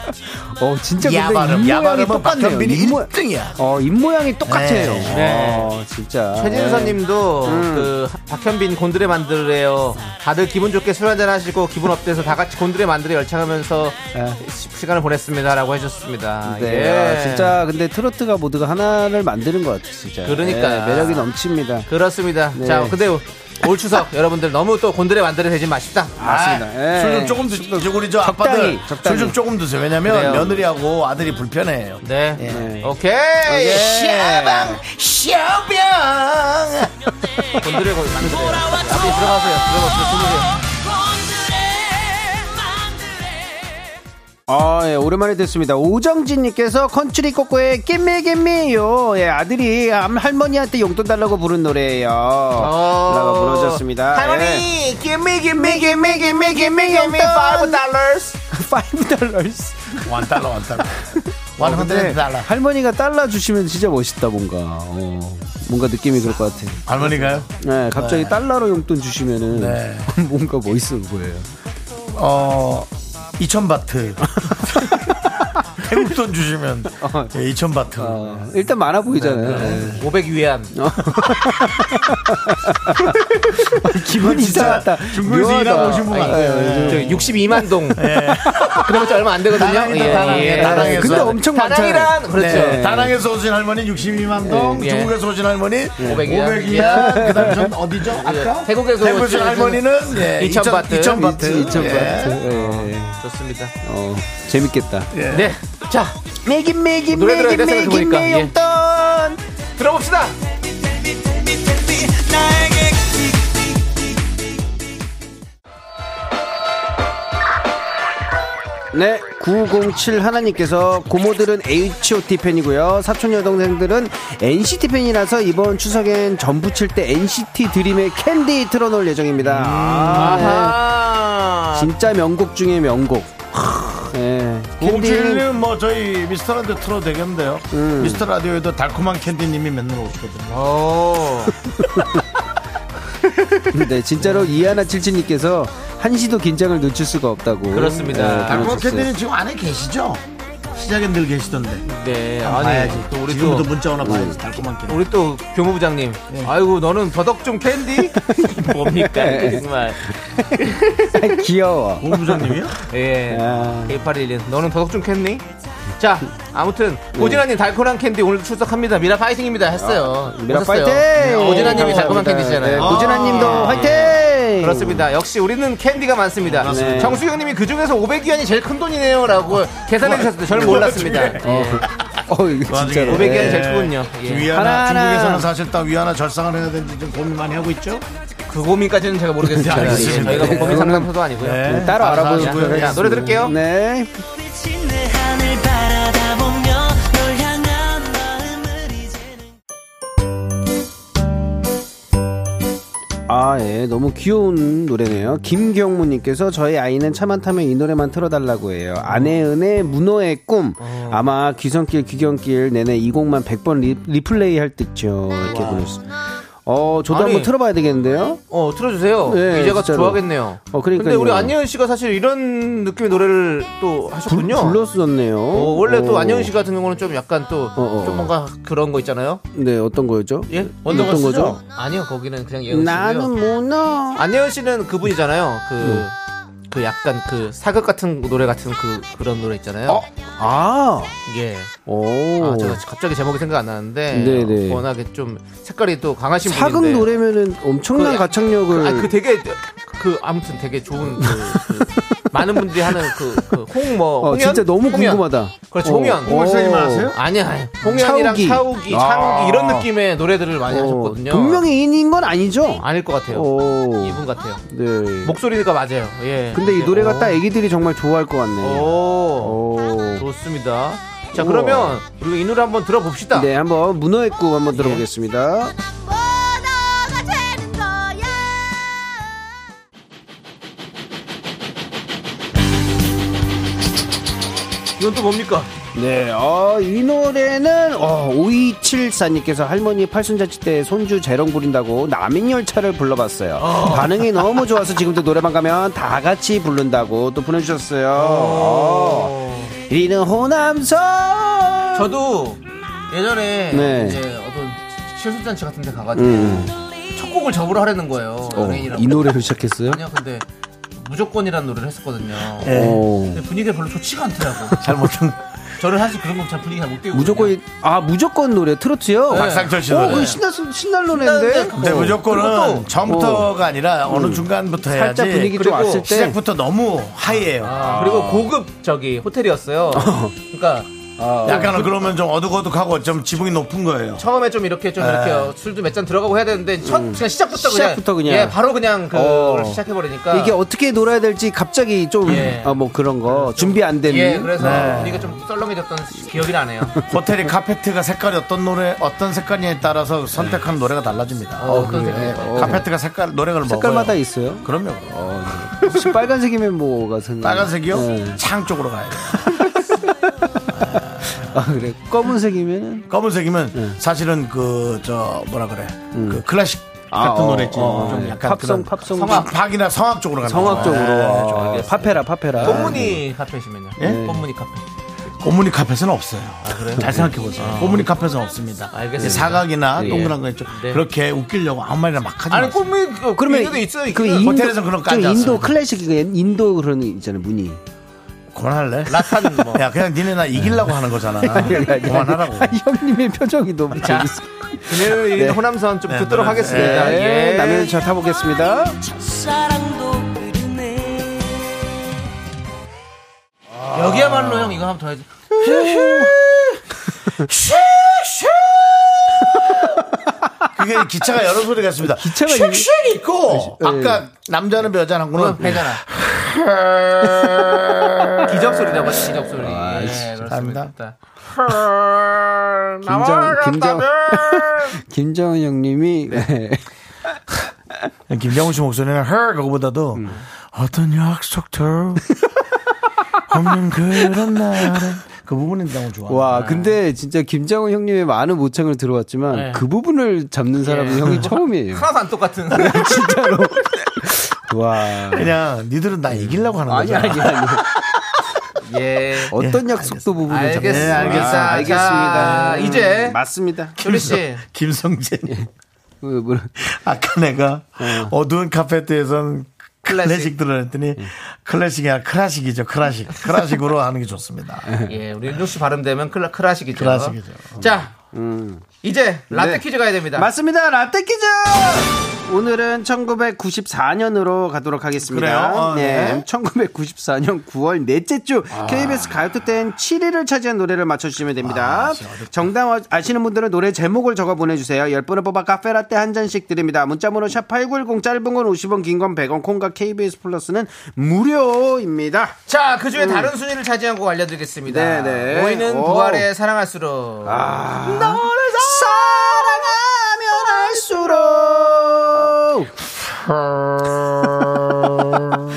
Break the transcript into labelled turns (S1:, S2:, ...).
S1: 어, 진짜 근데
S2: 야발음,
S1: 입 모양이
S2: 야발음은
S1: 똑같네요.
S2: 박현빈이
S1: 입 모양-
S2: 1등이야.
S1: 어, 입 모양이 똑같아요.
S3: 네.
S1: 어, 진짜.
S3: 최진서님도
S1: 음.
S3: 그 박현빈 곤드레 만들래요. 다들 기분 좋게 술 한잔 하시고 기분 업돼서 다 같이 곤드레 만들에 열창하면서 시- 시간을 보냈습니다라고 해줬습니다.
S1: 네,
S3: 예.
S1: 아, 진짜 근데 트로트가 모두가 하나를 만드는 것 같아요, 진짜.
S3: 그러니까.
S1: 네, 매력이 넘칩니다.
S3: 그렇습니다.
S1: 네.
S3: 자, 근데 올 추석 여러분들 너무 또 곤드레 만들어 되지 마십다.
S1: 맞습니다. 예.
S2: 술 좀 조금 드시고 우리 저 아빠들
S1: 적당히,
S2: 술
S1: 적당히.
S2: 좀 조금 드세요. 그렇죠. 왜냐면
S3: 그래요.
S2: 며느리하고 아들이 불편해요. 예.
S3: 네.
S1: 네.
S3: 오케이.
S2: 샤방, 샤방.
S3: 곤드레 곤 만드세요. 앞에 들어가세요. 들어가세요. 들어가세요.
S1: 아, 예, 오랜만에 듣습니다. 오정진님께서 컨츄리 꼬꼬의 깻미 깻미요. 예, 아들이 암- 할머니한테 용돈 달라고 부른 노래예요. 라고 부르셨습니다. 예.
S3: 어. 할머니, give me, give me, give me, give me, give me, give me five dollars.
S1: 5달러스.
S2: 원 달러, 원 달러. 원
S1: 어, 근데
S2: 헌드레드 달러.
S1: 할머니가 달러 주시면 진짜 멋있다 뭔가. 어, 뭔가 느낌이 그럴 것 같아.
S2: 할머니가요?
S1: 네, 갑자기 달러로 용돈 주시면은
S2: 네.
S1: 뭔가 멋있어 보여요.
S2: 어, 2000바트. 태국 돈 주시면 예, 2000바트.
S1: 어, 일단 많아
S3: 네,
S1: 보이잖아요.
S3: 500 위안.
S1: 어. 기분이 이상하다.
S2: 중국에서
S1: 묘하다.
S2: 일하고 오신 분
S1: 아,
S2: 같아요.
S1: 예, 예.
S3: 저 62만 동. 그러면 얼마 안 되거든요.
S2: 예. 다낭이다,
S3: 예,
S2: 다낭.
S3: 예.
S2: 예, 다낭에서.
S1: 근데 엄청 많잖아요.
S3: 다낭이란 그렇죠.
S2: 네. 다낭에서 오신 할머니 62만 동,
S3: 예.
S2: 중국에서 오신 할머니
S3: 500이야.
S2: 500이야. 그다음 좀 어디죠? 아까
S3: 태국에서
S2: 태국에서 오신
S3: 오신
S2: 할머니는 예,
S3: 2000 바트.
S2: 2000 바트.
S1: 이천
S2: 예. 예.
S1: 바트. 예, 예.
S3: 좋습니다.
S1: 어, 재밌겠다.
S3: 네. 자,
S1: 매긴 매긴
S3: 노래 들어야 돼,
S1: 매긴
S3: 생각해
S1: 매긴
S3: 보니까. 예.
S1: 매용돈.
S3: 들어봅시다.
S2: 네.
S1: 네, 907 하나님께서 고모들은 H.O.T 팬이고요. 사촌 여동생들은 NCT 팬이라서 이번 추석엔 전부 칠 때 NCT 드림의 캔디 틀어놓을 예정입니다.
S2: 음.
S1: 아, 네.
S3: 아하.
S1: 진짜 명곡 중에 명곡. 크, 예. 캔디는
S2: 571님 뭐 저희 미스터 라디오 틀어도 되겠는데요. 미스터 라디오에도 달콤한 캔디님이 맨날 오시거든요.
S3: 오.
S1: 네, 진짜로 이하나 칠칠님께서 한시도 긴장을 놓칠 수가 없다고. 네, 아,
S3: 그렇습니다.
S2: 달콤한
S1: 보내주셨어요.
S2: 아, 캔디님 지금 안에 계시죠? 시작엔 늘 계시던데.
S3: 네.
S2: 봐야지.
S3: 아니, 또 우리
S2: 지금부터
S3: 또
S2: 문자 오나 봐야지. 달콤한 캔디.
S3: 우리 또 교무부장님.
S1: 네.
S3: 아이고, 너는 버덕 좀 캔디? 네. 뭡니까? 이게 정말.
S1: 귀여워.
S2: 공부장님이요?
S3: 예.
S1: 아.
S3: K811 너는 더덕 좀 캤니? 자 아무튼
S1: 네.
S3: 오진아님 달콤한 캔디 오늘 출석합니다 미라 파이팅입니다 했어요
S1: 아, 미라
S3: 오셨어요.
S1: 파이팅!
S3: 네, 오진아님이 달콤한
S1: 감사합니다.
S3: 캔디잖아요
S1: 네,
S3: 아.
S1: 오진아님도 화이팅!
S3: 그렇습니다 역시 우리는 캔디가 많습니다
S1: 네.
S3: 정수경님이 그 중에서 500위안이 제일 큰 돈이네요 라고 계산해 주셨는데 저는 몰랐습니다
S1: 아.
S3: 예.
S1: 어, 어, 이거 진짜로.
S3: 500위안이
S1: 네.
S3: 제일 크군요 예.
S2: 위안화
S1: 하나, 하나.
S2: 중국에서는 사실 딱 위안화 절상을 해야 되는지 좀 고민 많이 하고 있죠.
S3: 그 고민까지는 제가 모르겠습니다
S2: 네, 알겠습니다.
S3: 저희가 뭐 고민
S1: 네.
S3: 상담소도 아니고요
S2: 네.
S1: 따로
S2: 알아서
S1: 알아보고
S2: 하시고요.
S1: 있고요.
S3: 자, 노래 들을게요
S1: 네. 아, 예. 너무 귀여운 노래네요. 김경무님께서 저희 아이는 차만 타면 이 노래만 틀어달라고 해요. 안혜은의 문어의 꿈. 아마 귀성길, 귀경길 내내 이 곡만 100번 리, 플레이할 듯죠. 이렇게 보냈습니다. 어, 저도
S3: 네. 아니.
S1: 한번 틀어봐야 되겠는데요?
S3: 어 틀어주세요
S1: 네,
S3: 이제가
S1: 진짜로.
S3: 좋아하겠네요
S1: 어,
S3: 근데
S1: 그러니까요.
S3: 우리 안예은 씨가 사실 이런 느낌의 노래를 또 하셨군요
S1: 불렀었네요.
S3: 어, 원래 또 안영희 씨 같은 경우는 좀 약간 또 좀
S1: 어, 어.
S3: 뭔가 그런 거 있잖아요.
S1: 네, 어떤 거였죠?
S3: 예?
S1: 어떤 거죠?
S3: 아니요, 거기는 그냥 예은
S1: 나는 네.
S3: 씨고요. 아.
S1: 문어.
S3: 안영희 씨는 그분이잖아요. 그, 그 약간 그 사극 같은 노래 같은 그 그런 노래 있잖아요.
S1: 아,
S3: 예.
S1: 어? 오.
S3: 아, 제가 갑자기 제목이 생각 안 나는데
S1: 네네.
S3: 워낙에 좀 색깔이 또 강하신
S1: 사극
S3: 분인데.
S1: 노래면은 엄청난
S3: 그-
S1: 가창력을.
S3: 아, 그 되게 그 아무튼 되게 좋은 그, 그 많은 분들이 하는 그, 그홍뭐
S1: 어, 진짜 너무 궁금하다.
S3: 그렇죠,
S1: 어,
S3: 홍연. 홍을
S1: 어.
S3: 아니야, 아니, 홍연이랑
S1: 차우기. 아.
S3: 차우기, 차우기 이런 느낌의 노래들을 많이 네,
S1: 어,
S3: 하셨거든요.
S1: 동명이인인 건 아니죠?
S3: 아닐 것 같아요.
S1: 오.
S3: 이분 같아요.
S1: 네.
S3: 목소리가 맞아요. 예.
S1: 근데 이
S3: 네.
S1: 노래가
S3: 오.
S1: 딱 애기들이 정말 좋아할 것
S3: 어.
S1: 같네.
S3: 오.
S1: 오.
S3: 좋습니다. 자,
S1: 우와.
S3: 그러면 우리가 이 노래 한번 들어봅시다.
S1: 네, 한번 문어의 꿈 한번 들어보겠습니다.
S4: 모두가 되는 거야.
S3: 이건 또 뭡니까?
S1: 네, 어, 이 노래는 어, 5274님께서 할머니 팔순잔치 때 손주 재롱 부린다고 남인열차를 불러봤어요. 반응이 너무 좋아서 지금도 노래방 가면 다 같이 부른다고 또 보내주셨어요. 어. 우리는 호남선.
S3: 저도 예전에
S1: 네. 음,
S3: 이제 어떤 실습잔치 같은 데 가가지고 첫 곡을 접으러 하라는 거예요. 연예인이라고.
S1: 이 노래로 시작했어요?
S3: 아니요, 근데 무조건이라는 노래를 했었거든요.
S1: 네. 오.
S3: 근데 분위기가 별로 좋지가 않더라고. 잘못 저는 사실 그런 거잘 분위기 잘못 띄우고.
S1: 무조건 아 무조건 노래 트로트요.
S2: 네. 박상철 씨
S1: 오,
S2: 노래. 네,
S1: 그 신날 신날 노래인데. 네,
S2: 근데 무조건은 처음부터가 아니라 어느 중간부터 해야지.
S1: 살짝 분위기 좀
S2: 그리고
S1: 왔을 때. 아.
S2: 시작부터 너무 하이에요.
S3: 그리고 고급 저기 호텔이었어요. 그러니까
S2: 약간은 그러면 좀 어둑어둑하고 좀 지붕이 높은 거예요.
S3: 처음에 좀 이렇게 좀 이렇게 술도 몇 잔 들어가고 해야 되는데 첫 그냥 시작부터 그냥
S1: 네. 음. 시작부터 그냥.
S3: 예 바로 그냥
S1: 어.
S3: 그걸 시작해 버리니까
S1: 이게 어떻게 놀아야 될지 갑자기 좀 뭐
S3: 예.
S1: 그런 거 준비 안 되는.
S3: 예 그래서
S1: 네.
S3: 분위기가 좀 썰렁해졌던 기억이 나네요.
S2: 호텔의 카페트가 색깔이 어떤 노래, 어떤 색깔이냐에 따라서 선택한 노래가 달라집니다.
S3: 어, 어떤
S2: 예,
S3: 생각?
S2: 카페트가 색깔, 노래를
S1: 네. 색깔마다
S2: 먹어요.
S1: 있어요.
S2: 그럼요. 그럼.
S1: 혹시 빨간색이면 뭐가 생각?
S2: 빨간색이요?
S1: 네.
S2: 창 쪽으로 가야 돼요.
S1: 아 그래. 검은색이면
S2: 검은색이면
S1: 네.
S2: 사실은 그 저 뭐라 그래 그 클래식
S1: 음. 아,
S2: 같은
S1: 어,
S2: 노래 있지
S1: 어,
S2: 좀
S1: 예.
S2: 약간
S1: 팝송,
S2: 그런
S1: 팝송.
S2: 성악 팝이나 성악 쪽으로 가는
S1: 성악 쪽으로.
S2: 거예요. 예,
S1: 아, 파페라 파페라.
S3: 꽃무늬 카페시면요.
S2: 예?
S3: 꽃무늬 카페.
S2: 꽃무늬 카펫은 없어요. 잘 생각해 보세요. 꽃무늬 카펫은 없습니다.
S3: 알겠습니다.
S2: 예, 아, 사각이나
S1: 예.
S2: 동그란 거 있죠.
S3: 네.
S2: 그렇게 웃기려고 아무 말이나 막 하지
S3: 아니
S2: 마세요.
S3: 꽃무늬 어,
S1: 그러면
S3: 그러면 있어요.
S1: 그
S3: 있긴.
S1: 인도
S2: 호텔에서는 그런 거 까지
S1: 좀 인도
S2: 않습니다.
S1: 클래식 인도 그런 있잖아요 무늬.
S2: 그만할래?
S3: 라탄 뭐.
S2: 야 그냥 니네 나 이기려고 하는 거잖아. 그만하라고.
S1: 아, 형님의 표정이 너무 재밌어.
S3: 금요일
S1: 네.
S3: 호남선 좀 듣도록
S2: 노래.
S3: 하겠습니다.
S1: 네,
S3: 예.
S1: 남의 차 타보겠습니다.
S4: 첫사랑도 그러네
S3: 여기야말로 형 이거 한번 더 해야지.
S2: 그게 기차가 여러 소리가 있습니다.
S1: 기차가 있는-
S2: 쉑쉑 있고 아까 남자는 여자는 한구는
S1: 네.
S3: 그건 배잖아. 기적 소리라고 하죠, 뭐 기적 소리. 예, 그렇습니다.
S1: 김정 김정 김정은 형님이 네.
S2: 어, 김정우 씨 목소리는 헐 그거보다도
S1: 음.
S2: 어떤 약속도 없는 그런 날은 그 부분이 너무 좋아.
S1: 와 근데 진짜 김정은 형님의 많은 모창을 들어왔지만
S3: 네.
S1: 그 부분을 잡는 사람은 형이 처음이에요. 네,
S3: 하나도 안 똑같은.
S1: 진짜로. 와.
S2: 그냥 니들은 나 이기려고 하는
S1: 아니
S2: 거잖아.
S1: 아니 아니.
S3: 예.
S1: 어떤 약속도 부분을 잡는
S3: 알겠습니다.
S1: 아, 알겠습니다.
S3: 자,
S1: 음,
S3: 이제
S1: 맞습니다.
S3: 조리
S2: 예.
S3: 씨.
S2: 김성재.
S1: 그, 뭐,
S2: 아까 내가 예. 어두운 카페트에선 클래식, 예.
S3: 클래식
S2: 들어냈더니 클래식이 아니라 클래식이죠. 클래식. 클래식으로 하는 게 좋습니다.
S3: 예, 우리 윤종 씨 발음되면 클라, 크라식이죠.
S2: 크라식이죠.
S3: 자, 이제 라떼
S1: 음. 네.
S3: 퀴즈 가야 됩니다.
S1: 맞습니다. 라떼 퀴즈! 오늘은 1994년으로 가도록 하겠습니다.
S2: 그래요? 어,
S1: 네.
S2: 네.
S1: 1994년 9월 넷째 주 KBS 가요투텐 7위를 차지한 노래를 맞춰주시면 됩니다. 정답 아- 아시는 분들은 노래 제목을 적어 보내주세요. 10분을 뽑아 카페라떼 한 잔씩 드립니다. 문자번호 샵8910 짧은 건 50원 긴 건 100원 콩과 KBS 플러스는 무료입니다.
S3: 자, 그 중에 다른 순위를 차지한 곡 알려드리겠습니다.
S1: 음. 네, 네.
S3: 보이는
S1: 오.
S3: 부활의 사랑할수록.
S1: 너를 사랑하면 할수록